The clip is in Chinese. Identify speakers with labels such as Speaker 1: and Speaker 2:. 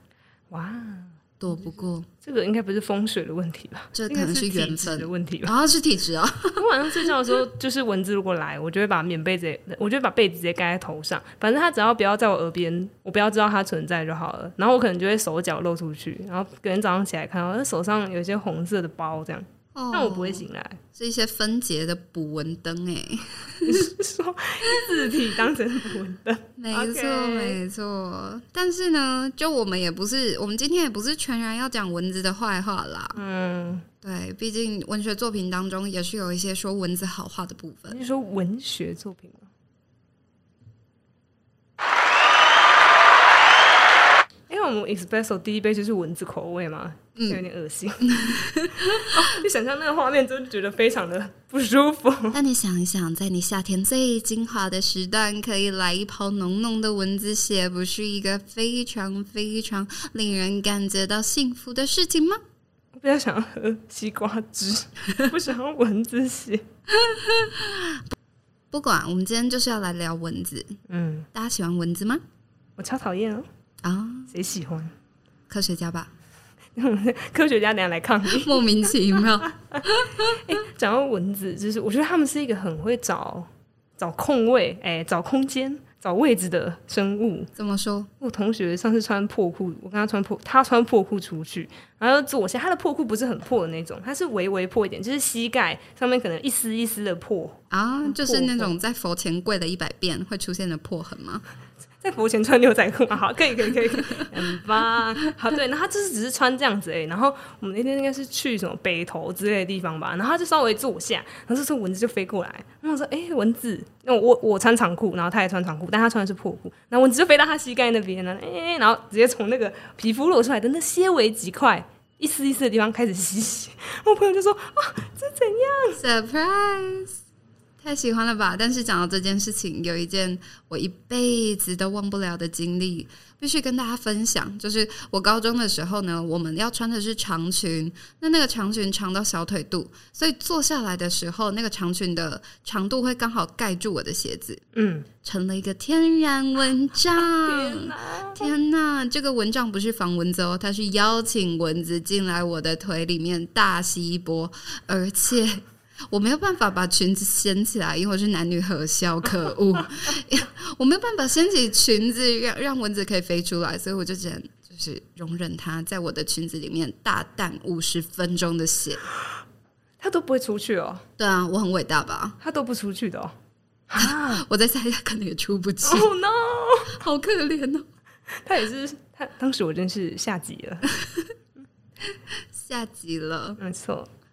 Speaker 1: 哇，哦
Speaker 2: 躲不过，
Speaker 1: 这个应该不是风水的问题吧？
Speaker 2: 这可能是
Speaker 1: 应该
Speaker 2: 缘
Speaker 1: 体质
Speaker 2: 分
Speaker 1: 的。问题吧。
Speaker 2: 然后是体 质啊，
Speaker 1: 我晚上睡觉的时候，就是蚊子如果来，我就会把棉被直接，我就会把被子直接盖在头上。反正它只要不要在我耳边，我不要知道它存在就好了。然后我可能就会手脚露出去，然后隔天早上起来看到呃手上有一些红色的包这样，但
Speaker 2: 那
Speaker 1: 我不会醒来。
Speaker 2: 是哦一些分解的捕蚊灯哎、
Speaker 1: 说字体当成文的，
Speaker 2: 没
Speaker 1: OK
Speaker 2: 错，没错。但是呢，就我们也不是，我们今天也不是全然要讲蚊子的坏话啦。
Speaker 1: 嗯，
Speaker 2: 对，毕竟文学作品当中也是有一些说蚊子好话的部分。
Speaker 1: 你是说文学作品吗？因为我们 espresso 第一杯就是蚊子口味嘛，
Speaker 2: 嗯
Speaker 1: 有点恶心。 哦就想象那个画面，真的觉得非常的不舒服。
Speaker 2: 但你想一想，在你夏天最精华的时段，可以来一泡浓浓的蚊子血，不是一个非常非常令人感觉到幸福的事情吗？
Speaker 1: 我比较想要喝西瓜汁， 不想要蚊子血。
Speaker 2: 不管，我们今天就是要来聊蚊子。
Speaker 1: 嗯，
Speaker 2: 大家喜欢蚊子吗？
Speaker 1: 我超讨厌哦，
Speaker 2: 啊、
Speaker 1: 谁喜欢？
Speaker 2: 科学家吧。
Speaker 1: 科学家等下来抗议。
Speaker 2: 莫名其妙。
Speaker 1: 讲到蚊子，就是我觉得他们是一个很会找找空位，哎、找空间、找位置的生物。
Speaker 2: 怎么说？
Speaker 1: 我同学上次穿破裤，我跟他穿破，他穿破裤出去，然后左下他的破裤不是很破的那种，他是微微破一点，就是膝盖上面可能一丝一丝的破。
Speaker 2: 啊，就是那种在佛前跪了一百遍会出现的破痕吗？
Speaker 1: 在佛前穿牛仔裤啊，好，可以，可以，可以，可以 很棒。好，对，然后他就是只是穿这样子而已。然后我们那天应该是去什么北投之类的地方吧，然后他就稍微坐下，然后这时候蚊子就飞过来，然后我说：“哎、蚊子！”那我我穿长裤，然后他也穿长裤，但他穿的是破裤，然后蚊子就飞到他膝盖那边了，哎、然后直接从那个皮肤露出来的那些微几块。一丝一丝的地方开始吸血，我朋友就说：“哇，这怎样？
Speaker 2: Surprise！太喜欢了吧！但是讲到这件事情，有一件我一辈子都忘不了的经历，必须跟大家分享。就是我高中的时候呢，我们要穿的是长裙，那那个长裙长到小腿肚，所以坐下来的时候，那个长裙的长度会刚好盖住我的鞋子，
Speaker 1: 嗯，
Speaker 2: 成了一个天然蚊帐。
Speaker 1: 天哪，
Speaker 2: 天呐，这个蚊帐不是防蚊子哦，它是邀请蚊子进来我的腿里面大吸一波，而且我没有办法把裙子掀起来，因为我是男女合校，可恶， 我没有办法掀起裙子让让蚊子可以飞出来，所以我就只能就是容忍它在我的裙子里面大淡五十分钟的血。
Speaker 1: 他都不会出去哦，
Speaker 2: 对啊，我很伟大吧？
Speaker 1: 他都不出去的哦。”啊
Speaker 2: 我在猜他可能也出不去，
Speaker 1: ，Oh no！
Speaker 2: 好可怜哦。
Speaker 1: 他也是，他当时我真是下级了，
Speaker 2: 下集了，
Speaker 1: 没错。